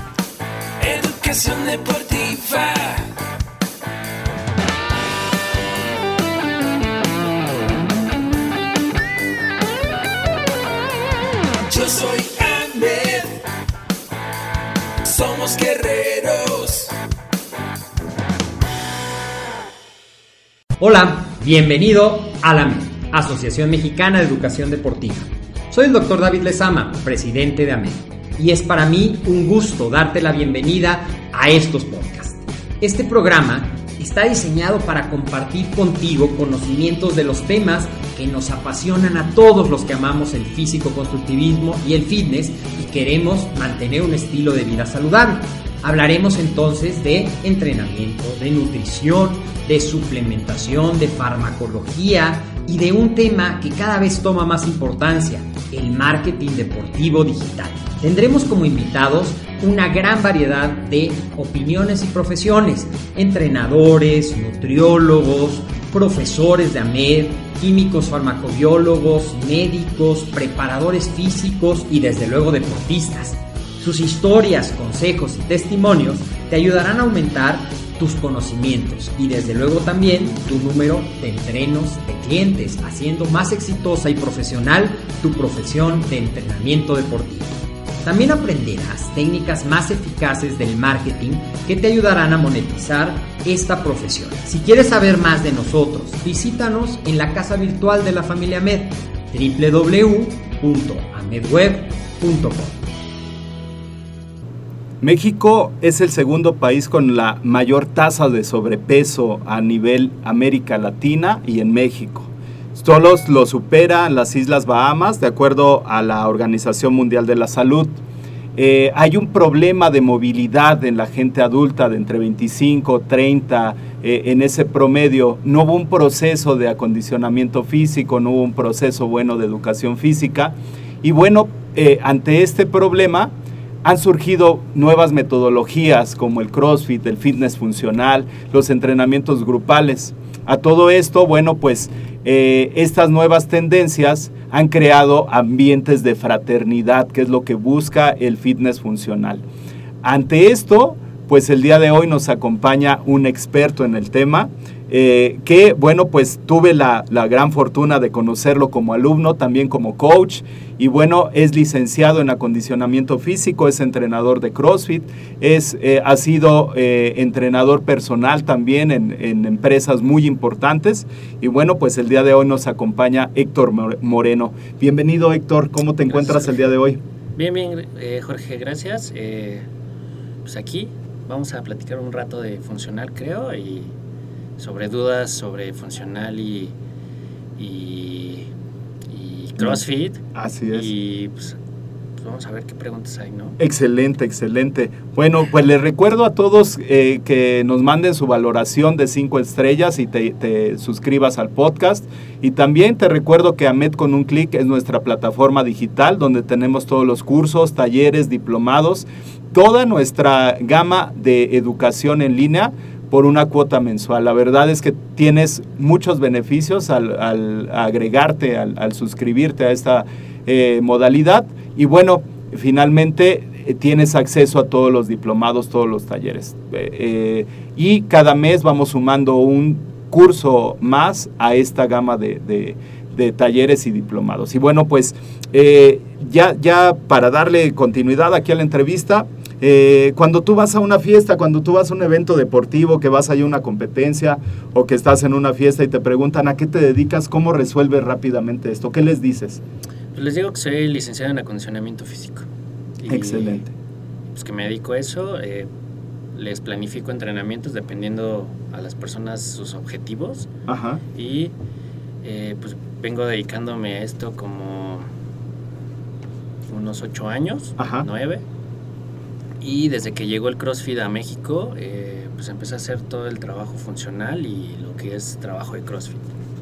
Educación deportiva. Yo soy Ahmed. Somos guerreros. Hola, bienvenido a la Asociación Mexicana de Educación Deportiva. Soy el doctor David Lezama, presidente de AMED, y es para mí un gusto darte la bienvenida a estos podcasts. Este programa está diseñado para compartir contigo conocimientos de los temas que nos apasionan a todos los que amamos el físico-constructivismo y el fitness y queremos mantener un estilo de vida saludable. Hablaremos entonces de entrenamiento, de nutrición, de suplementación, de farmacología y de un tema que cada vez toma más importancia, el marketing deportivo digital. Tendremos como invitados una gran variedad de opiniones y profesiones, entrenadores, nutriólogos, profesores de AMED, químicos farmacobiólogos, médicos, preparadores físicos y desde luego deportistas. Sus historias, consejos y testimonios te ayudarán a aumentar tus conocimientos y desde luego también tu número de entrenos de clientes, haciendo más exitosa y profesional tu profesión de entrenamiento deportivo. También aprenderás técnicas más eficaces del marketing que te ayudarán a monetizar esta profesión. Si quieres saber más de nosotros, visítanos en la casa virtual de la familia Med, www.amedweb.com. México es el segundo país con la mayor tasa de sobrepeso a nivel América Latina y en México. Solo lo supera las Islas Bahamas, de acuerdo a la Organización Mundial de la Salud. Eh, hay un problema de movilidad en la gente adulta de entre 25, 30, eh, en ese promedio. No hubo un proceso de acondicionamiento físico, no hubo un proceso bueno de educación física. Y bueno, eh, ante este problema, han surgido nuevas metodologías como el CrossFit, el fitness funcional, los entrenamientos grupales. A todo esto, bueno, pues eh, estas nuevas tendencias han creado ambientes de fraternidad, que es lo que busca el fitness funcional. Ante esto, pues el día de hoy nos acompaña un experto en el tema, eh, que bueno, pues tuve la, gran fortuna de conocerlo como alumno, también como coach, y bueno, es licenciado en acondicionamiento físico, es entrenador de CrossFit, es, eh, ha sido eh, entrenador personal también en, empresas muy importantes, y bueno, pues el día de hoy nos acompaña Héctor Moreno. Bienvenido Héctor, ¿cómo te encuentras el día de hoy? Bien, bien, Jorge, gracias. pues aquí vamos a platicar un rato de funcional, creo, y sobre dudas sobre funcional y, y, CrossFit. Así es. Y pues, vamos a ver qué preguntas hay, ¿no? Excelente, excelente. Bueno, pues les recuerdo a todos eh, que nos manden su valoración de cinco estrellas y te, te, suscribas al podcast. Y también te recuerdo que AMED con un clic es nuestra plataforma digital donde tenemos todos los cursos, talleres, diplomados, toda nuestra gama de educación en línea por una cuota mensual. La verdad es que tienes muchos beneficios al, agregarte, al, suscribirte a esta eh, modalidad. Y bueno, finalmente eh, tienes acceso a todos los diplomados, todos los talleres. Eh, y cada mes vamos sumando un curso más a esta gama de, talleres y diplomados. Y bueno, pues ya, ya para darle continuidad aquí a la entrevista, eh, cuando tú vas a una fiesta, cuando tú vas a un evento deportivo, que vas a a una competencia o que estás en una fiesta y te preguntan a qué te dedicas, ¿cómo resuelves rápidamente esto? ¿Qué les dices? Pues les digo que soy licenciado en acondicionamiento físico. Excelente. Pues que me dedico a eso, eh, les planifico entrenamientos dependiendo a las personas sus objetivos. Ajá. Y eh, pues vengo dedicándome a esto como unos ocho años, Ajá. nueve. Y desde que llegó el CrossFit a México, eh, pues empecé a hacer todo el trabajo funcional y lo que es trabajo de CrossFit.